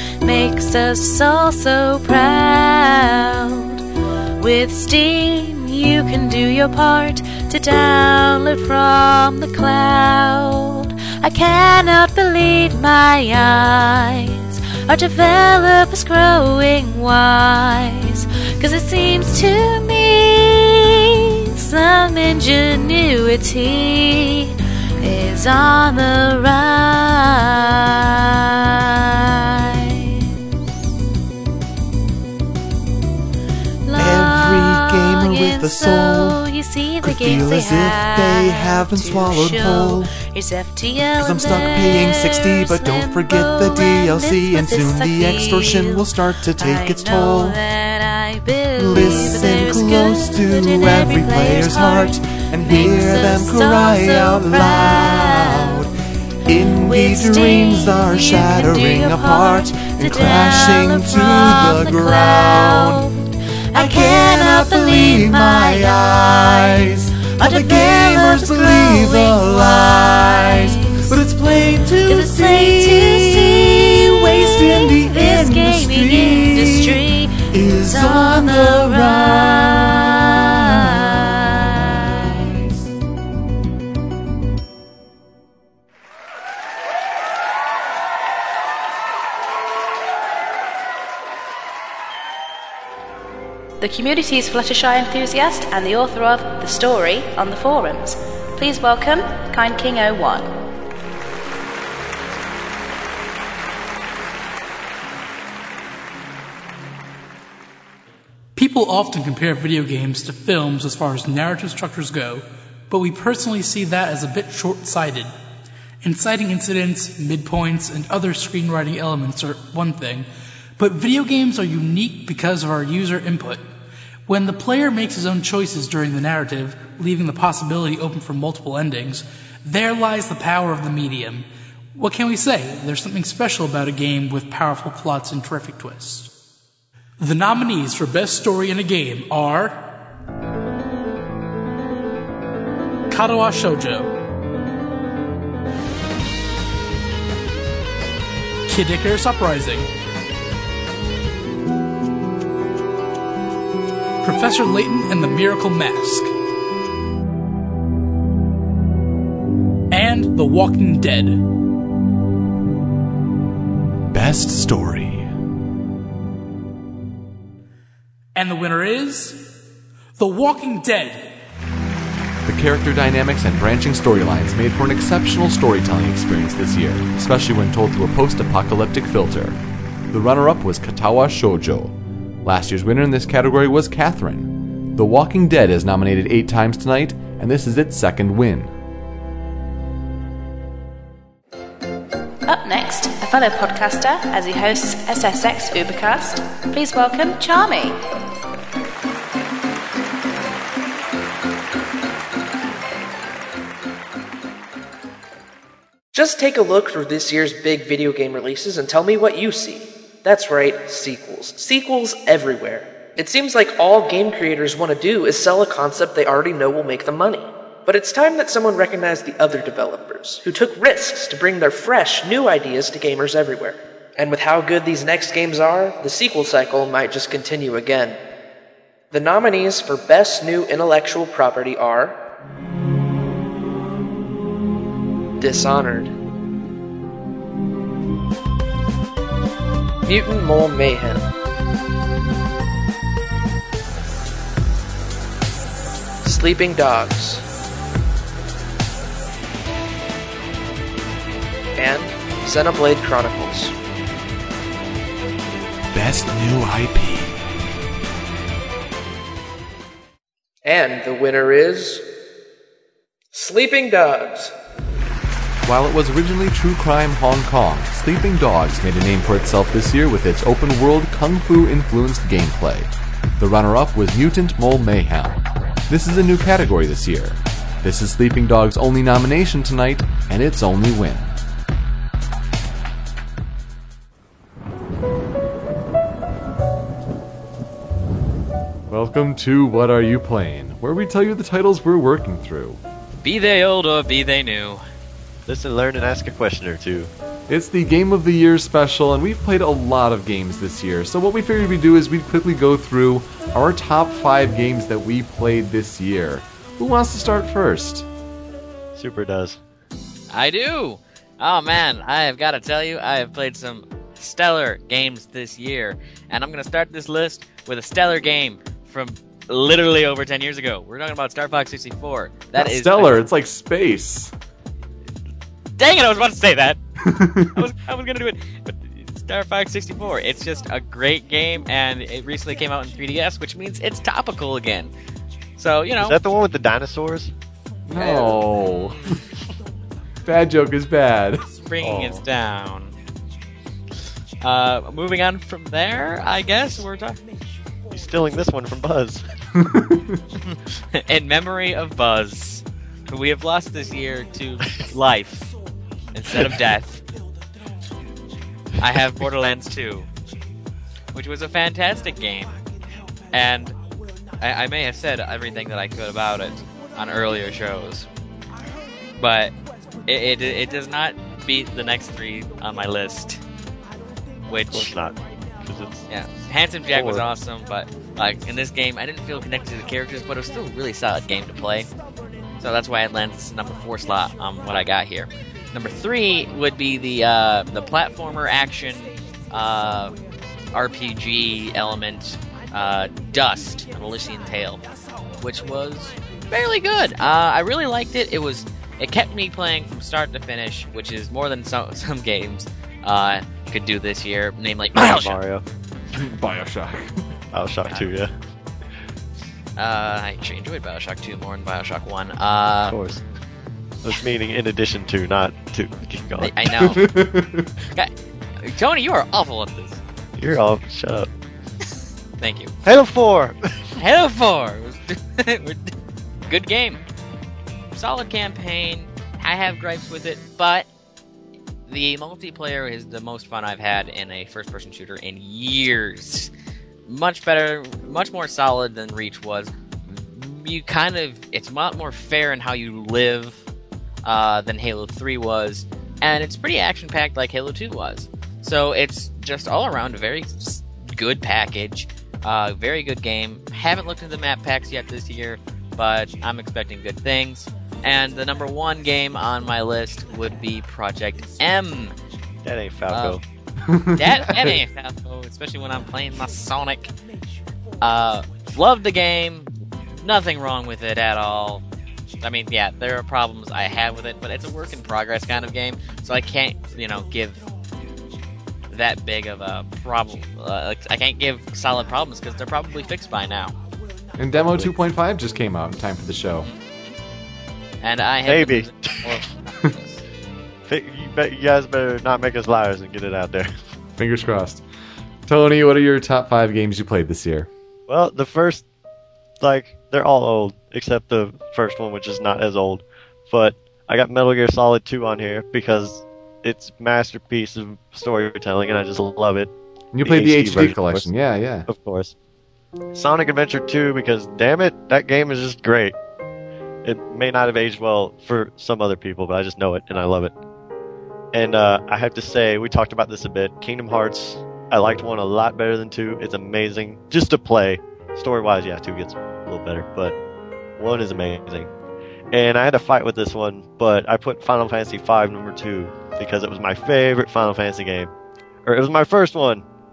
makes us all so proud. With Steam, you can do your part to download from the cloud. I cannot believe my eyes. Our developers growing wise. Cause it seems to me some ingenuity is on the rise. Every gamer with a soul see the could games feel they as if they have been to swallowed whole. Here's FTL Cause I'm stuck paying 60, but don't forget the DLC, and soon the extortion will start to take its toll. Listen close to every player's heart and hear them cry out loud. In Indie dreams are shattering apart and crashing to the ground. I cannot believe my eyes. Other gamers believe the lies, but it's plain to see. Waste in the this gaming industry is on the rise. The community's Fluttershy enthusiast and the author of The Story on the forums. Please welcome Kind King 01. People often compare video games to films as far as narrative structures go, but we personally see that as a bit short sighted. Inciting incidents, midpoints, and other screenwriting elements are one thing, but video games are unique because of our user input. When the player makes his own choices during the narrative, leaving the possibility open for multiple endings, there lies the power of the medium. What can we say? There's something special about a game with powerful plots and terrific twists. The nominees for Best Story in a Game are Katawa Shoujo, Kid Icarus Uprising, Professor Layton and the Miracle Mask, and The Walking Dead. Best story. And the winner is The Walking Dead. The character dynamics and branching storylines made for an exceptional storytelling experience this year, especially when told through a post apocalyptic filter. The runner up was Katawa Shoujo. Last year's winner in this category was Catherine. The Walking Dead is nominated eight times tonight, and this is its second win. Up next, a fellow podcaster as he hosts SSX Ubercast. Please welcome Charmy. Just take a look through this year's big video game releases and tell me what you see. That's right, sequels. Sequels everywhere. It seems like all game creators want to do is sell a concept they already know will make them money. But it's time that someone recognized the other developers, who took risks to bring their fresh, new ideas to gamers everywhere. And with how good these next games are, the sequel cycle might just continue again. The nominees for Best New Intellectual Property are Dishonored, Mutant Mole Mayhem, Sleeping Dogs, and Xenoblade Chronicles. Best new IP. And the winner is. Sleeping Dogs. While it was originally True Crime Hong Kong, Sleeping Dogs made a name for itself this year with its open world kung fu influenced gameplay. The runner up was Mutant Mole Mayhem. This is a new category this year. This is Sleeping Dogs' only nomination tonight, and its only win. Welcome to What Are You Playing, where we tell you the titles we're working through. Be they old or be they new. Listen, learn, and ask a question or two. It's the Game of the Year special, and we've played a lot of games this year. So, what we figured we'd do is we'd quickly go through our top five games that we played this year. Who wants to start first? Super does. I do. Oh man, I have got to tell you, I have played some stellar games this year, and I'm gonna start this list with a stellar game from literally over 10 years ago. We're talking about Star Fox 64. That Not is stellar. It's like space. Dang it! I was about to say that. I was I was gonna do it, but Star Fox 64. It's just a great game, and it recently came out in 3DS, which means it's topical again. So you know, Is that the one with the dinosaurs? No. bad joke is bad. bringing us down. Uh, moving on from there, I guess we're talking You're stealing this one from Buzz. in memory of Buzz, who we have lost this year to life instead of death. I have Borderlands 2, which was a fantastic game, and I, I may have said everything that I could about it on earlier shows, but it, it, it does not beat the next three on my list. Which not, because it's yeah, Handsome Jack was awesome, but like in this game, I didn't feel connected to the characters, but it was still a really solid game to play. So that's why it lands number four slot on what I got here. Number three would be the uh, the platformer action uh, RPG element, uh, Dust, an Elysian Tail, which was fairly good. Uh, I really liked it. It was it kept me playing from start to finish, which is more than some some games uh, could do this year, namely Bioshock. Mario. Bioshock. Bioshock 2, yeah. Uh, I actually enjoyed Bioshock 2 more than Bioshock 1. Uh, Of course. That's meaning in addition to, not to. Keep going. I, know. God, Tony, you are awful at this. You're all. Shut up. Thank you. Halo 4! Halo 4 good game. Solid campaign. I have gripes with it, but the multiplayer is the most fun I've had in a first-person shooter in years. Much better, much more solid than Reach was. You kind of, it's a lot more fair in how you live uh, than Halo 3 was, and it's pretty action-packed like Halo 2 was. So it's just all around a very good package. Uh, very good game. Haven't looked into the map packs yet this year, but I'm expecting good things. And the number one game on my list would be Project M. That ain't Falco. that, that ain't Falco, especially when I'm playing my Sonic. Uh, loved the game. Nothing wrong with it at all. I mean, yeah, there are problems I have with it, but it's a work in progress kind of game, so I can't, you know, give that big of a problem. Uh, I can't give solid problems because they're probably fixed by now. And demo 2.5 just came out in time for the show. And I have Maybe. Fi- you, bet, you guys better not make us liars and get it out there. Fingers crossed. Tony, what are your top five games you played this year? Well, the first, like, they're all old, except the first one, which is not as old. But I got Metal Gear Solid 2 on here because it's masterpiece of storytelling, and I just love it. And you played the HD collection, yeah, yeah. Of course. Sonic Adventure 2 because, damn it, that game is just great. It may not have aged well for some other people, but I just know it and I love it. And uh, I have to say, we talked about this a bit. Kingdom Hearts, I liked one a lot better than two. It's amazing just to play. Story wise, yeah, two gets a little better, but one is amazing. And I had a fight with this one, but I put Final Fantasy V number two because it was my favorite Final Fantasy game. Or it was my first one,